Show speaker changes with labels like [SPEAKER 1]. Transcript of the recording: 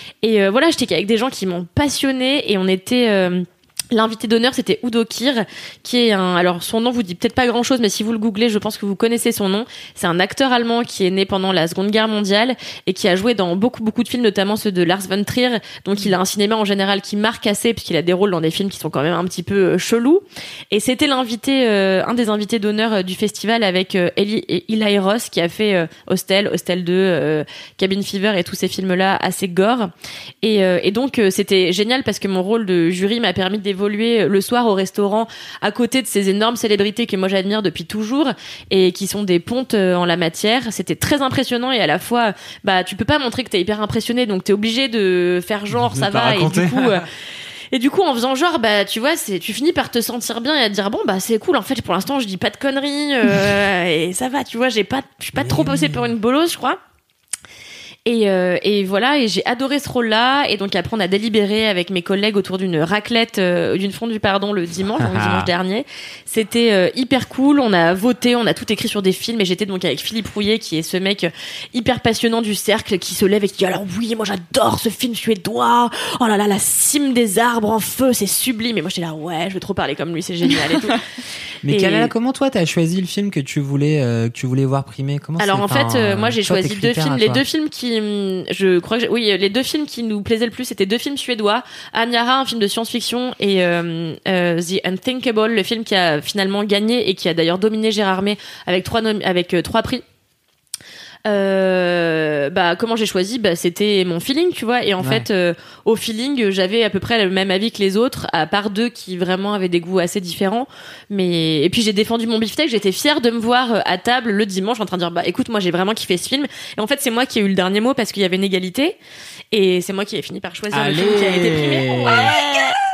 [SPEAKER 1] Et voilà, j'étais avec des gens qui m'ont passionné et on était... L'invité d'honneur, c'était Udo Kir, qui est un. Alors, son nom vous dit peut-être pas grand-chose, mais si vous le googlez, je pense que vous connaissez son nom. C'est un acteur allemand qui est né pendant la Seconde Guerre mondiale et qui a joué dans beaucoup beaucoup de films, notamment ceux de Lars von Trier. Donc, il a un cinéma en général qui marque assez, puisqu'il a des rôles dans des films qui sont quand même un petit peu euh, chelous. Et c'était l'invité, euh, un des invités d'honneur euh, du festival avec euh, Eli, Eli Ross, qui a fait Hostel, Hostel 2, euh, Cabin Fever et tous ces films-là assez gore. Et, et donc, c'était génial parce que mon rôle de jury m'a permis le soir au restaurant à côté de ces énormes célébrités que moi j'admire depuis toujours et qui sont des pontes euh, en la matière. C'était très impressionnant et à la fois, bah, tu peux pas montrer que t'es hyper impressionné, donc t'es obligé de faire genre ça va et du coup. euh, et du coup, en faisant genre, bah, tu vois, c'est, tu finis par te sentir bien et à te dire, bon, bah, c'est cool. En fait, pour l'instant, je dis pas de conneries, euh, et ça va, tu vois, j'ai pas, je suis pas trop passée pour une bolosse, je crois. Et, euh, et voilà, et j'ai adoré ce rôle-là. Et donc après, on a délibéré avec mes collègues autour d'une raclette, euh, d'une fondue, pardon, le dimanche, donc le dimanche dernier. C'était euh, hyper cool. On a voté, on a tout écrit sur des films. Et j'étais donc avec Philippe Rouillet, qui est ce mec hyper passionnant du cercle, qui se lève et qui dit alors oui, moi j'adore ce film suédois. Oh là là, la cime des arbres en feu, c'est sublime. Et moi j'étais là, ouais, je veux trop parler comme lui, c'est génial et tout.
[SPEAKER 2] Mais
[SPEAKER 1] Et-
[SPEAKER 2] Kalala, comment toi t'as choisi le film que tu voulais euh, que tu voulais voir primé Comment
[SPEAKER 1] Alors en fait, euh, moi j'ai choisi deux films. Les deux films qui, je crois que oui, les deux films qui nous plaisaient le plus, c'était deux films suédois. Anyara, un film de science-fiction, et euh, euh, The Unthinkable, le film qui a finalement gagné et qui a d'ailleurs dominé Gérardmer avec trois avec euh, trois prix. Euh, bah comment j'ai choisi? Bah c'était mon feeling tu vois. Et en
[SPEAKER 2] Ouais.
[SPEAKER 1] fait euh, au feeling j'avais à peu près le même avis que les autres à part deux qui vraiment avaient des goûts assez différents. Mais et puis j'ai défendu mon beefsteak. J'étais fière de me voir euh, à table le dimanche en train de dire bah écoute moi j'ai vraiment kiffé ce film. Et en fait c'est moi qui ai eu le dernier mot parce qu'il y avait une égalité. Et c'est moi qui ai fini par choisir le film qui a été primé